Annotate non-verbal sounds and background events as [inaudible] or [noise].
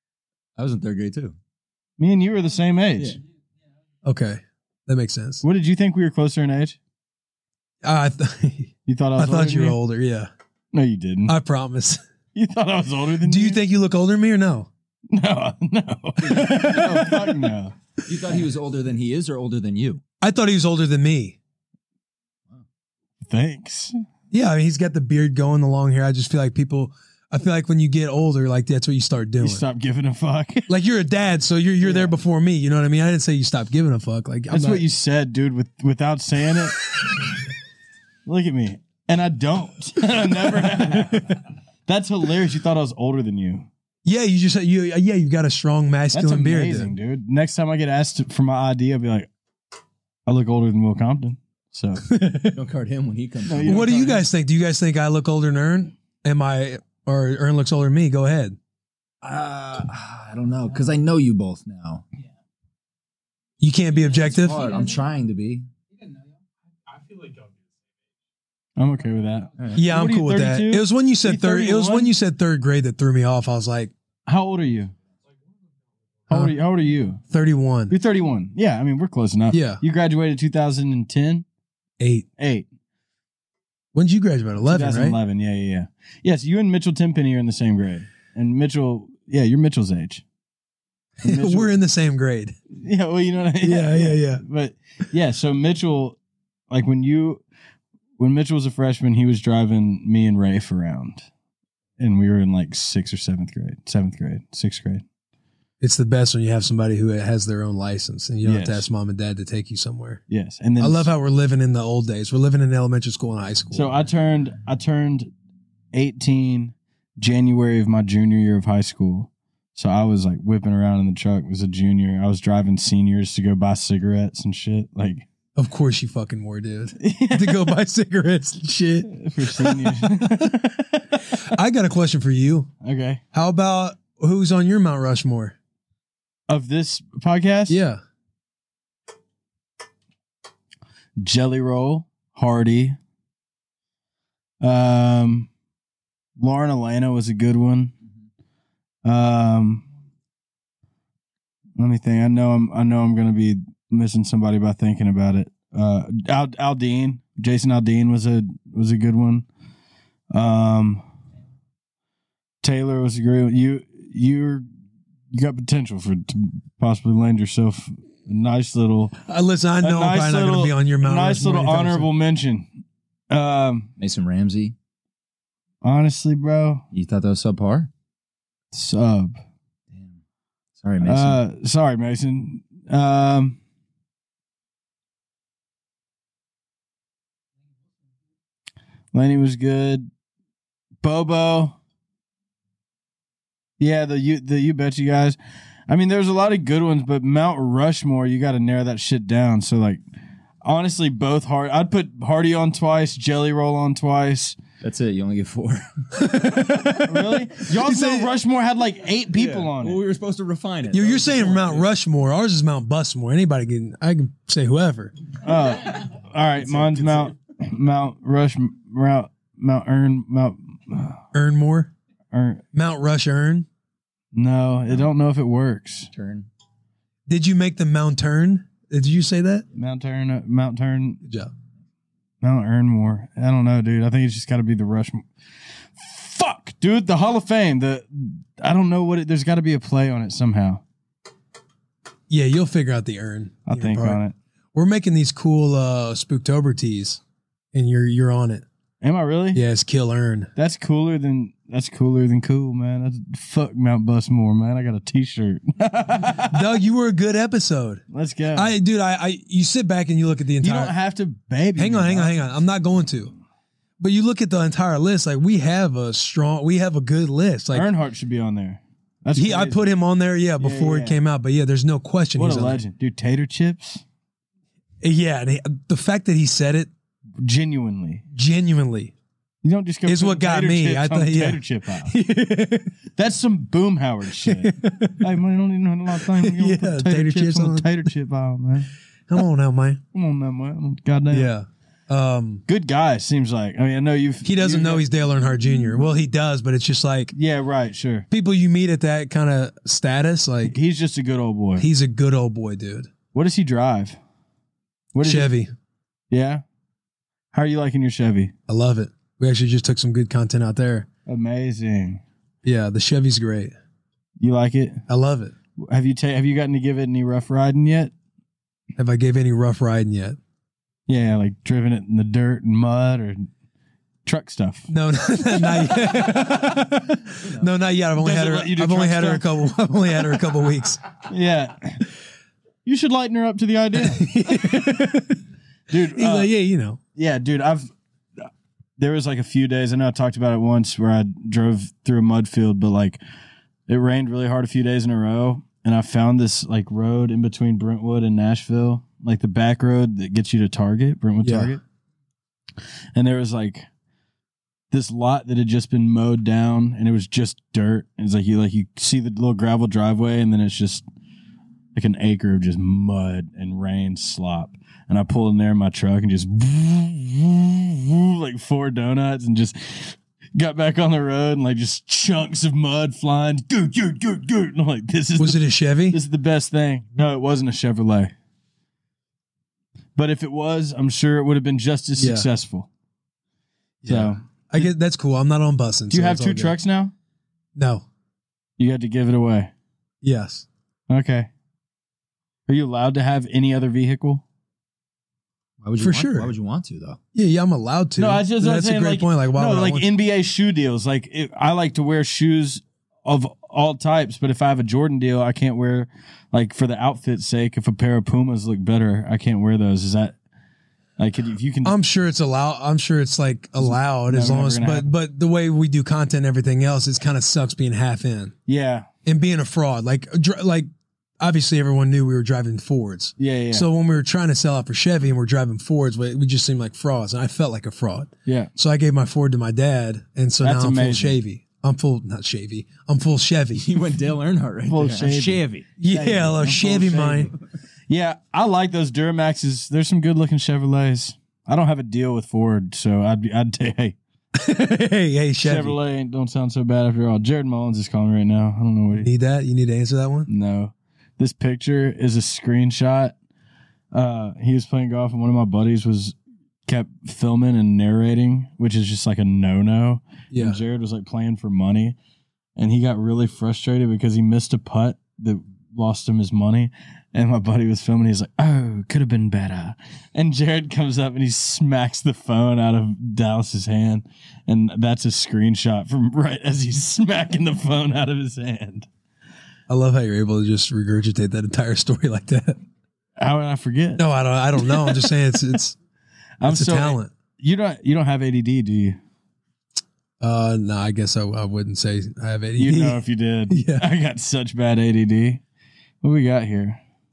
I was in third grade too. Me and you were the same age. Yeah. okay, that makes sense. What did you think we were closer in age? I th- [laughs] You thought I I was older thought than you were older. Yeah, No, you didn't. I promise. [laughs] you thought I was older than Do you you think you look older than me or no? [laughs] No, no. no, fuck no. You thought he was older than he is, or older than [laughs] you? I thought he was older than me. Thanks. Yeah, I mean, he's got the beard going, the long hair. I just feel like people. I feel like when you get older, like that's what you start doing. You stop giving a fuck. like you're a dad, so you're you're there before me. You know what I mean? I didn't say you stopped giving a fuck. Like I'm That's not- what you said, dude, with, without saying it. Look at me. And I don't. [laughs] I never have. That's hilarious. You thought I was older than you. Yeah, you just you yeah you've got a strong That's masculine beard. amazing, dude. dude. Next time I get asked for my ID, I'll be like, I look older than Will Compton. [laughs] So Don't card him when he comes. No, No, you- What do Yeah. you guys think? Do you guys think I look older than Ern? Am I or Ern looks older than me? Go ahead. uh, [sighs] I don't know because I know you both now. You can't be objective. Hard. I'm trying to be. I'm okay with that. All right. Yeah, I'm What are you, cool with that. 32? It was when you Are said you third. It was 31? when you said third grade that threw me off. I was like How old are you? How old are Huh? you? How old are you? 31, You're 31. Yeah, I mean, we're close enough. Yeah. You graduated 2010? eight. Eight. When did you graduate? Eleven, right? 2011. Yeah, yeah, yeah. Yes, you and Mitchell Timpenny are in the same grade. And Mitchell, yeah, you're Mitchell's [laughs] age. And Mitchell- We're in the same grade. [laughs] yeah, well, you know what I mean? Yeah, yeah, yeah. But yeah, so Mitchell, like when you, when Mitchell was a freshman, he was driving me and Rafe around. And we were in like sixth or seventh grade, seventh grade, sixth grade. It's the best when you have somebody who has their own license and you don't have to Yes. ask mom and dad to take you somewhere. Yes. And then I love how we're living in the old days. We're living in elementary school and high school. So I turned I turned 18, January of my junior year of high school. So I was like whipping around in the truck as a junior. I was driving seniors to go buy cigarettes and shit. Like Of course you fucking were, dude. [laughs] to go buy cigarettes and [laughs] shit. for seniors. [laughs] I got a question for you. okay. How about who's on your Mount Rushmore? Of this podcast? Yeah. Jelly Roll, Hardy. Um, Lauren Elena was a good one. Um, let me think. I know I'm. I know I'm going to be missing somebody by thinking about it. Uh, Al, Aldean, Jason Aldean was a was a good one. Um, Taylor was a great one. You you're you got potential for to possibly land yourself a nice little Uh, listen, I A know nice I'm probably not going little- to be on your Mount nice Rushmore. little anytime soon. honorable mention. Um, Mason Ramsey. honestly, bro, You thought that was subpar? sub. Damn. Sorry, Mason. Uh, sorry, Mason. Um, Lenny was good. Bobo. Yeah, the you the you bet you guys. I mean, there's a lot of good ones, but Mount Rushmore, you got to narrow that shit down. So like, honestly, both hard. I'd put Hardy on twice, Jelly Roll on twice. That's it. You only [laughs] get four. Really? [laughs] [laughs] Y'all You say- know Rushmore had like eight people on it. we were supposed to refine it. You're, you're saying Mount Rushmore. Ours is Mount Busmore. Anybody can, I can say whoever. Oh, all right. Mine's Mount Mount Rush Mount Mount Earn Mount Earn more. Earn. Mount Rush Earn. No, I don't know if it works. Turn. Did you make the Mount Turn? Did you say that? Mount Turn, uh, Mount Turn, Good job. Mount Earnmore. I don't know, dude. I think it's just got to be the Rush. Fuck, dude. The Hall of Fame. The I don't know what it. There's got to be a play on it somehow. Yeah, you'll figure out the Earn. I think on it. We're making these cool uh, Spooktober tees, and you're you're on it. Am I really? Yeah, it's Kill Earn. [laughs] That's cooler than that's cooler than cool, man. That's fuck Mount Busmore, man. I got a T-shirt. [laughs] Doug, you were a good episode. Let's go. I, dude, I, I, you sit back and you look at the you entire. don't have to, baby. hang me, on, hang on, dog. hang on. I'm not going to. But you look at the entire list. Like we have a strong, we have a good list. Like Earnhardt should be on there. That's he, I crazy. put him on there. Yeah, before yeah. it came out. But yeah, there's no question. what he's a on there. legend, dude. Tater chips, Yeah, and he, the fact that he said it genuinely. [laughs] genuinely. You don't just go. It's put what got tater me. Chips I on thought- yeah. tater chip aisle. That's some Boomhauer [laughs] shit. hey man, I don't even know how to thing. Yeah, Yeah, put tater, chips, on the it. tater chip aisle, man. Come on now, man. Come on, now, man. Goddamn. Yeah. Um, Good guy. Seems like. I mean, I know you've. he doesn't you- know he's Dale Earnhardt Jr. Well, he does, but it's just like Yeah, right. Sure. people you meet at that kind of status. Like He's just a good old boy. he's a good old boy, dude. what does he drive? What is Chevy, He, yeah. How are you liking your Chevy? I love it. We actually just took some good content out there. Amazing. Yeah, the Chevy's great. You like it? I love it. Have you ta- have you gotten to give it any rough riding yet? Have I gave any rough riding yet? Yeah, like driven it in the dirt and mud or truck stuff. [laughs] No, [laughs] not yet. no, not yet. I've only Does it had let you do her. I've only truck had her a couple. [laughs] I've only had her a couple weeks. [laughs] Yeah. You should lighten her up to the idea. dude, He's uh, like, yeah, you know. yeah, dude, I've there was like a few days, I know I talked about it once where I drove through a mud field, but like it rained really hard a few days in a row. And I found this like road in between Brentwood and Nashville, like the back road that gets you to Target, Brentwood Yeah. Target. And there was like this lot that had just been mowed down and it was just dirt. And It's like you like you see the little gravel driveway and then it's just like an acre of just mud and rain slop. And I pulled in there in my truck and just like four donuts and just got back on the road and like just chunks of mud flying. Goot, goot, goot, goot. And I'm like, this is Was it a Chevy? this is the best thing. No, it wasn't a Chevrolet. But if it was, I'm sure it would have been just as Yeah. successful. Yeah. So, I get that's cool. I'm not on busing. do you so have it's two all good. trucks now? No. You had to give it away. Yes. Okay. Are you allowed to have any other vehicle? Why would you For want, sure. Why would you want to though? Yeah, yeah. I'm allowed to. No, I was just- I was that's saying, a great like- point. Like, why would no, I like want- NBA shoe deals. Like it, I like to wear shoes of all types, but if I have a Jordan deal, I can't wear like for the outfit's sake. If a pair of Pumas look better, I can't wear those. Is that? Like if you can, I'm sure it's allowed. I'm sure it's like allowed as never long as, gonna but happen. but the way we do content, and everything else, it's kind of sucks being half in yeah, and being a fraud. Like dr- like obviously everyone knew we were driving Fords. yeah, yeah, So when we were trying to sell out for Chevy and we're driving Fords, we we just seemed like frauds, and I felt like a fraud. yeah. So I gave my Ford to my dad, and so That's now I'm full amazing. Chevy. I'm full not Chevy. I'm [laughs] full Chevy. He went Dale Earnhardt right Full there. Chevy. yeah, a I'm full Chevy Chevy. mine. [laughs] Yeah, I like those Duramaxes. There's some good looking Chevrolets. I don't have a deal with Ford, so I'd be, I'd [laughs] say hey, hey, hey, Chevy. Chevrolet ain't- don't sound so bad after all. Jared Mullins is calling right now. I don't know what he. Need that? You need to answer that one. No. This picture is a screenshot. Uh, he was playing golf, and one of my buddies was kept filming and narrating, which is just like a no no. Yeah. And Jared was like playing for money, and he got really frustrated because he missed a putt that lost him his money. And my buddy was filming. He's like, "Oh, could have been better." And Jared comes up and he smacks the phone out of Dallas's hand, and that's a screenshot from [laughs] right as he's smacking the phone out of his hand. I love how you're able to just regurgitate that entire [laughs] story like that. How would I forget? No, I don't. I don't know. I'm just saying [laughs] it's it's I'm it's a so- talent. You don't you don't have ADD, do you? Uh, no, I guess I, I wouldn't say I have ADD. You know if you did. [laughs] Yeah. I got such bad ADD. What we got here?